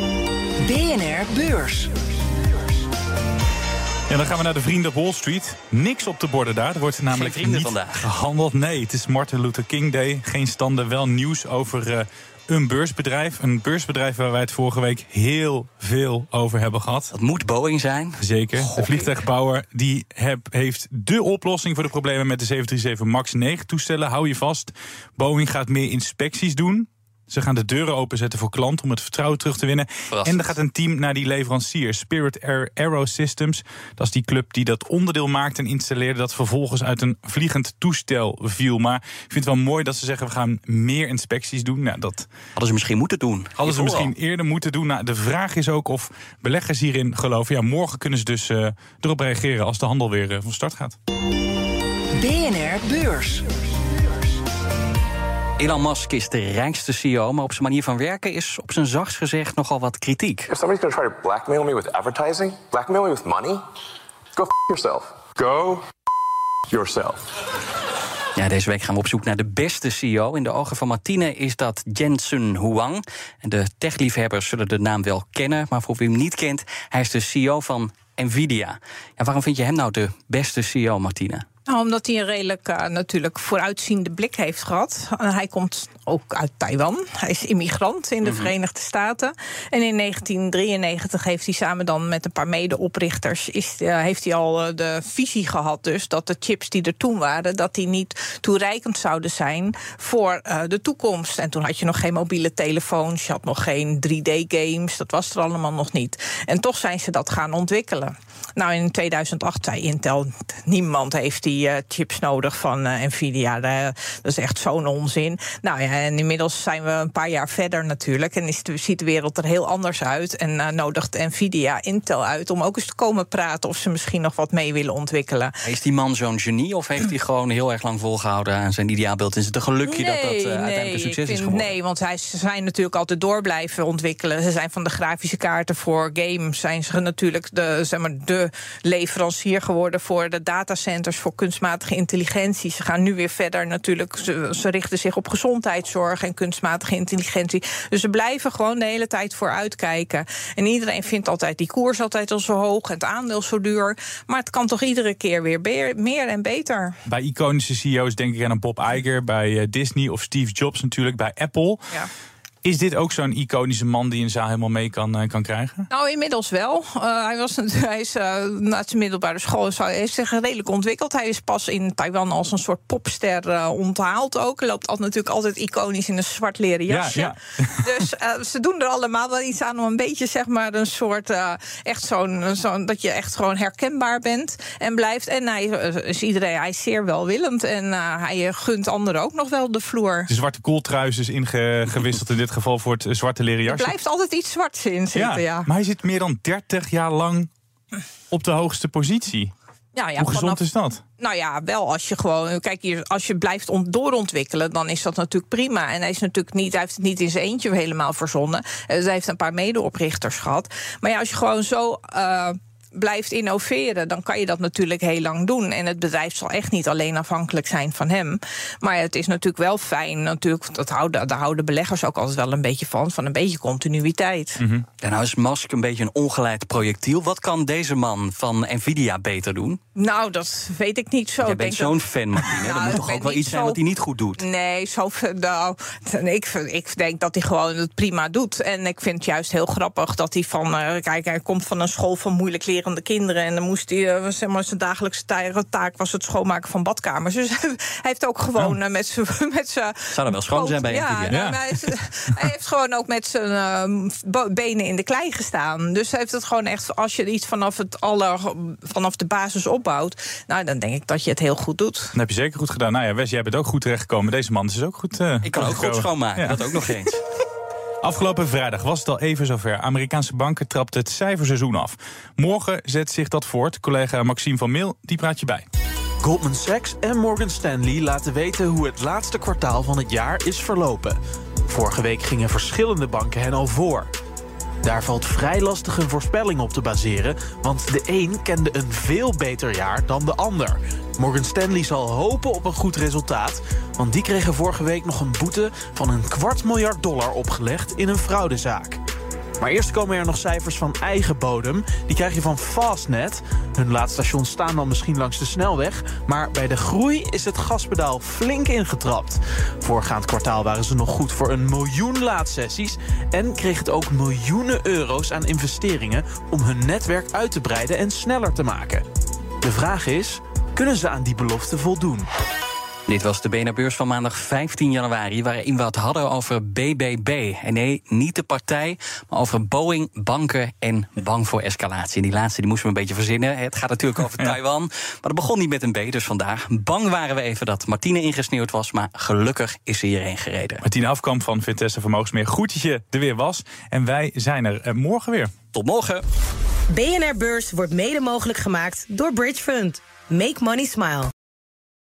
BNR Beurs. Ja, dan gaan we naar de vrienden op Wall Street. Niks op de borden daar. Er wordt namelijk niet vandaag. gehandeld. Nee, het is Martin Luther King Day. Geen standen, wel nieuws over uh, een beursbedrijf. Een beursbedrijf waar wij het vorige week heel veel over hebben gehad. Dat moet Boeing zijn. Zeker. De vliegtuigbouwer die heb, heeft de oplossing voor de problemen met de 737 MAX 9 toestellen. Hou je vast. Boeing gaat meer inspecties doen. Ze gaan de deuren openzetten voor klanten om het vertrouwen terug te winnen. En er gaat een team naar die leverancier, Spirit Air Aero Systems. Dat is die club die dat onderdeel maakt en installeerde dat vervolgens uit een vliegend toestel viel. Maar ik vind het wel mooi dat ze zeggen we gaan meer inspecties doen. Nou, dat hadden ze misschien moeten doen. Hadden ze misschien eerder moeten doen. Nou, de vraag is ook of beleggers hierin geloven. Ja, morgen kunnen ze dus uh, erop reageren als de handel weer uh, van start gaat. BNR Beurs. Elon Musk is de rijkste CEO, maar op zijn manier van werken is op zijn zachtst gezegd nogal wat kritiek. If somebody's going to try to blackmail me with advertising, blackmail me with money, go f yourself. Go yourself. Ja, deze week gaan we op zoek naar de beste CEO. In de ogen van Martine is dat Jensen Huang. De techliefhebbers zullen de naam wel kennen, maar voor wie hem niet kent, hij is de CEO van Nvidia. Ja, waarom vind je hem nou de beste CEO, Martine? Nou, omdat hij een redelijk uh, natuurlijk vooruitziende blik heeft gehad. Uh, hij komt ook uit Taiwan. Hij is immigrant in de mm -hmm. Verenigde Staten. En in 1993 heeft hij samen dan met een paar medeoprichters... Is, uh, heeft hij al de visie gehad dus dat de chips die er toen waren... dat die niet toereikend zouden zijn voor de toekomst. En toen had je nog geen mobiele telefoons, je had nog geen 3D-games. Dat was er allemaal nog niet. En toch zijn ze dat gaan ontwikkelen. Nou, in 2008 zei Intel, niemand heeft die uh, chips nodig van uh, Nvidia. dat is echt zo'n onzin. Nou ja, en inmiddels zijn we een paar jaar verder natuurlijk. En is de, ziet de wereld er heel anders uit. En uh, nodigt Nvidia Intel uit om ook eens te komen praten... of ze misschien nog wat mee willen ontwikkelen. Is die man zo'n genie of heeft hij gewoon heel erg lang volgehouden... aan zijn ideaalbeeld? Is het een gelukje nee, dat dat uiteindelijk nee, een succes vind, is geworden? Nee, want zij, ze zijn natuurlijk altijd door blijven ontwikkelen. Ze zijn van de grafische kaarten voor games... zijn ze natuurlijk de, zeg maar, de leverancier geworden voor de datacenters voor kunstmatige intelligentie. Ze gaan nu weer verder natuurlijk. Ze, ze, richten zich op gezondheidszorg en kunstmatige intelligentie. Dus ze blijven gewoon de hele tijd vooruitkijken. En iedereen vindt altijd die koers altijd al zo hoog en het aandeel zo duur. Maar het kan toch iedere keer weer meer en beter. Bij iconische CEO's denk ik aan een Bob Iger, bij Disney of Steve Jobs natuurlijk, bij Apple. Ja. Is dit ook zo'n iconische man die een zaal helemaal mee kan, uh, kan krijgen? Nou, inmiddels wel. Uh, hij, was, hij is uh, na zijn middelbare school hij heeft zich redelijk ontwikkeld. Hij is pas in Taiwan als een soort popster onthaald ook. Hij loopt altijd, natuurlijk altijd iconisch in een zwart leren jasje. Ja, ja. Dus ze doen er allemaal wel iets aan om een beetje, zeg maar, een soort echt zo'n, zo'n dat je echt gewoon herkenbaar bent en blijft. En hij is iedereen, hij is zeer welwillend en hij gunt anderen ook nog wel de vloer. De zwarte kooltrui is dus ingewisseld in dit geval voor het zwarte leren jasje. Er blijft altijd iets zwarts in zitten, ja. Maar hij zit meer dan 30 jaar lang op de hoogste positie. Ja, ja, Hoe gezond is dat? Nou ja, wel als je gewoon. Kijk, hier, als je blijft doorontwikkelen, dan is dat natuurlijk prima. En hij, is natuurlijk niet, hij heeft het niet in zijn eentje helemaal verzonnen. Dus hij heeft een paar medeoprichters gehad. Maar ja, als je gewoon zo. Uh, blijft innoveren, dan kan je dat natuurlijk heel lang doen. En het bedrijf zal echt niet alleen afhankelijk zijn van hem. Maar het is natuurlijk wel fijn, natuurlijk, dat houden, daar houden beleggers ook altijd wel een beetje van, van een beetje continuïteit. Mm En nou is Musk een beetje een ongeleid projectiel. Wat kan deze man van Nvidia beter doen? Nou, dat weet ik niet zo. Jij bent zo'n fan, Martine. Nou, er moet toch ook wel iets zijn wat hij niet goed doet? Nee, zo, nou, ik, ik denk dat hij gewoon het prima doet. En ik vind het juist heel grappig dat hij van... Uh, kijk, hij komt van een school van moeilijk lerende kinderen... en dan moest hij, uh, zeg maar, zijn dagelijkse taak was het schoonmaken van badkamers. Dus hij heeft ook gewoon uh, met zijn... Zou er wel schoon zijn bij ja, ja. Nou, hij, hij, heeft gewoon ook met zijn benen in de klei gestaan. Dus hij heeft het gewoon echt... als je iets vanaf, het aller, vanaf de basis op nou, dan denk ik dat je het heel goed doet. Dat heb je zeker goed gedaan. Nou ja, Wes, jij bent ook goed terechtgekomen. Deze man is ook goed. Uh, ik kan ook goed schoonmaken, dat ook nog eens. Afgelopen vrijdag was het al even zover. Amerikaanse banken trapten het cijferseizoen af. Morgen zet zich dat voort. Collega Maxime van Meel, die praat je bij. Goldman Sachs en Morgan Stanley laten weten hoe het laatste kwartaal van het jaar is verlopen. Vorige week gingen verschillende banken hen al voor. Daar valt vrij lastig een voorspelling op te baseren, want de een kende een veel beter jaar dan de ander. Morgan Stanley zal hopen op een goed resultaat, want die kregen vorige week nog een boete van een kwart miljard dollar opgelegd in een fraudezaak. Maar eerst komen er nog cijfers van eigen bodem. Die krijg je van Fastnet. Hun laadstations staan dan misschien langs de snelweg. Maar bij de groei is het gaspedaal flink ingetrapt. Voorgaand kwartaal waren ze nog goed voor een miljoen laadsessies. En kreeg het ook miljoenen euro's aan investeringen om hun netwerk uit te breiden en sneller te maken. De vraag is, kunnen ze aan die belofte voldoen? Dit was de BNR-beurs van maandag 15 januari, waarin we het hadden over BBB. En nee, niet de partij, maar over Boeing, banken en bang voor escalatie. En die laatste die moesten we een beetje verzinnen. Het gaat natuurlijk over Taiwan, maar dat begon niet met een B, dus vandaag. Bang waren we even dat Martine ingesneeuwd was, maar gelukkig is ze hierheen gereden. Martine Afkamp van Vitesse Vermogensmeer, goed dat je er weer was. En wij zijn er eh, morgen weer. Tot morgen. BNR-beurs wordt mede mogelijk gemaakt door Bridge Fund. Make money smile.